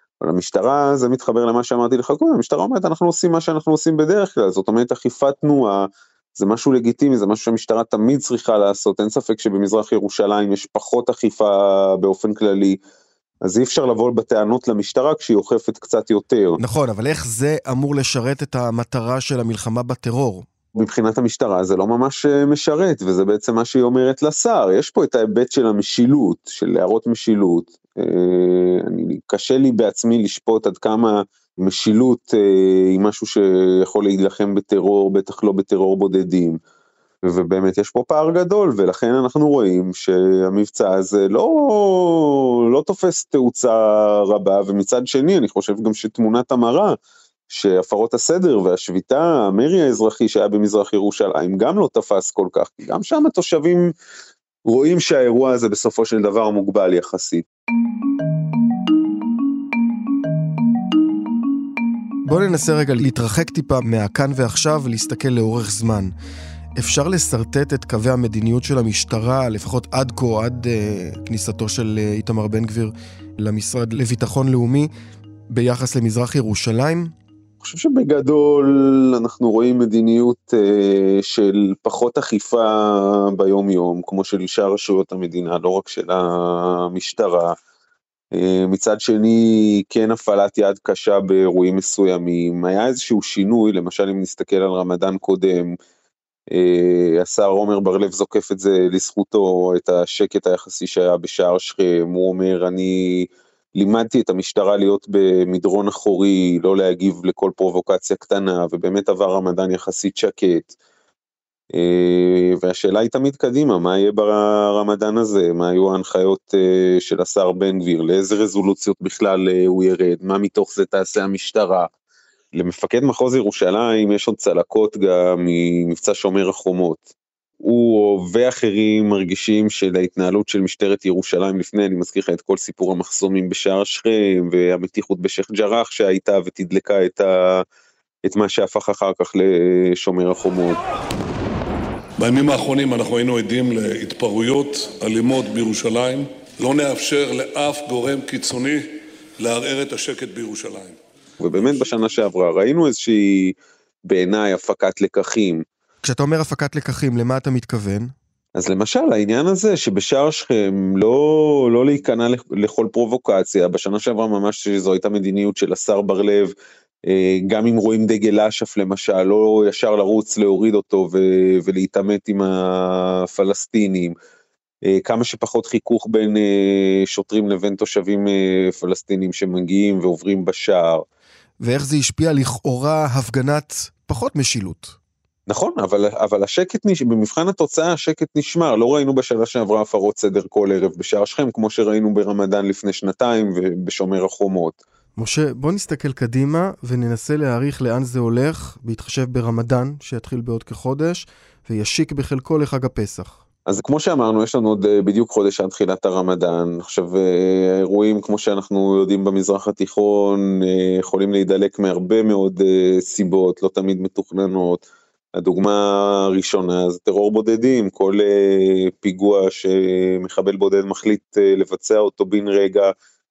אבל המשטרה, זה מתחבר למה שאמרתי לך קודם, המשטרה אומרת אנחנו עושים מה שאנחנו עושים בדרך כלל, זאת אומרת אכיפת תנועה, זה משהו לגיטימי, זה משהו שהמשטרה תמיד צריכה לעשות, אין ספק שבמזרח ירושלים יש פחות אכיפה באופן כללי, אז אי אפשר לבוא בטענות למשטרה כשהיא אוכפת קצת יותר. נכון, אבל איך זה אמור לשרת את המטרה של המלחמה בטרור? מבחינת המשטרה זה לא ממש אה, משרת, וזה בעצם מה שהיא אומרת לשר, יש פה את ההיבט של המשילות, של להראות משילות. אה, אני, קשה לי בעצמי לשפוט עד כמה משילות אה, היא משהו שיכול להילחם בטרור, בטח לא בטרור בודדים. ובאמת יש פה פער גדול, ולכן אנחנו רואים שהמבצע הזה לא, לא תופס תאוצה רבה, ומצד שני אני חושב גם שתמונת המראה שהפרות הסדר והשביתה, המרי האזרחי שהיה במזרח ירושלים, גם לא תפס כל כך, כי גם שם התושבים רואים שהאירוע הזה בסופו של דבר מוגבל יחסית. בואו ננסה רגע להתרחק טיפה מהכאן ועכשיו ולהסתכל לאורך זמן. אפשר לשרטט את קווי המדיניות של המשטרה, לפחות עד כה, עד uh, כניסתו של uh, איתמר בן גביר למשרד לביטחון לאומי, ביחס למזרח ירושלים? חושב שבגדול אנחנו רואים מדיניות אה, של פחות אכיפה ביום יום, כמו של שאר רשויות המדינה, לא רק של המשטרה. אה, מצד שני, כן הפעלת יד קשה באירועים מסוימים. היה איזשהו שינוי, למשל אם נסתכל על רמדאן קודם, אה, השר עומר בר-לב זוקף את זה לזכותו, את השקט היחסי שהיה בשער שכם, הוא אומר, אני... לימדתי את המשטרה להיות במדרון אחורי, לא להגיב לכל פרובוקציה קטנה, ובאמת עבר רמדאן יחסית שקט. אה, והשאלה היא תמיד קדימה, מה יהיה ברמדאן הזה, מה היו ההנחיות אה, של השר בן גביר, לאיזה רזולוציות בכלל אה, הוא ירד, מה מתוך זה תעשה המשטרה. למפקד מחוז ירושלים יש עוד צלקות גם ממבצע שומר החומות. הוא ואחרים מרגישים שלהתנהלות של משטרת ירושלים לפני, אני מזכיר לך את כל סיפור המחסומים בשער שכם והמתיחות בשייח' ג'ראח שהייתה ותדלקה את, ה, את מה שהפך אחר כך לשומר החומות. בימים האחרונים אנחנו היינו עדים להתפרעויות אלימות בירושלים. לא נאפשר לאף גורם קיצוני לערער את השקט בירושלים. ובאמת בשנה שעברה ראינו איזושהי בעיניי הפקת לקחים כשאתה אומר הפקת לקחים, למה אתה מתכוון? אז למשל העניין הזה שבשער שכם לא, לא להיכנע לכל פרובוקציה, בשנה שעברה ממש זו הייתה מדיניות של השר בר לב, אה, גם אם רואים דגל אש"ף למשל, לא ישר לרוץ להוריד אותו ו- ולהתעמת עם הפלסטינים, אה, כמה שפחות חיכוך בין אה, שוטרים לבין תושבים פלסטינים שמגיעים ועוברים בשער. ואיך זה השפיע לכאורה הפגנת פחות משילות? נכון, אבל, אבל השקט, במבחן התוצאה השקט נשמר, לא ראינו בשנה שעברה הפרות סדר כל ערב בשער שכם, כמו שראינו ברמדאן לפני שנתיים ובשומר החומות. משה, בוא נסתכל קדימה וננסה להעריך לאן זה הולך, בהתחשב ברמדאן, שיתחיל בעוד כחודש, וישיק בחלקו לחג הפסח. אז כמו שאמרנו, יש לנו עוד אה, בדיוק חודש עד תחילת הרמדאן. עכשיו, אה, האירועים, כמו שאנחנו יודעים במזרח התיכון, אה, יכולים להידלק מהרבה מאוד סיבות, לא תמיד מתוכננות. הדוגמה הראשונה זה טרור בודדים, כל פיגוע שמחבל בודד מחליט לבצע אותו בן רגע,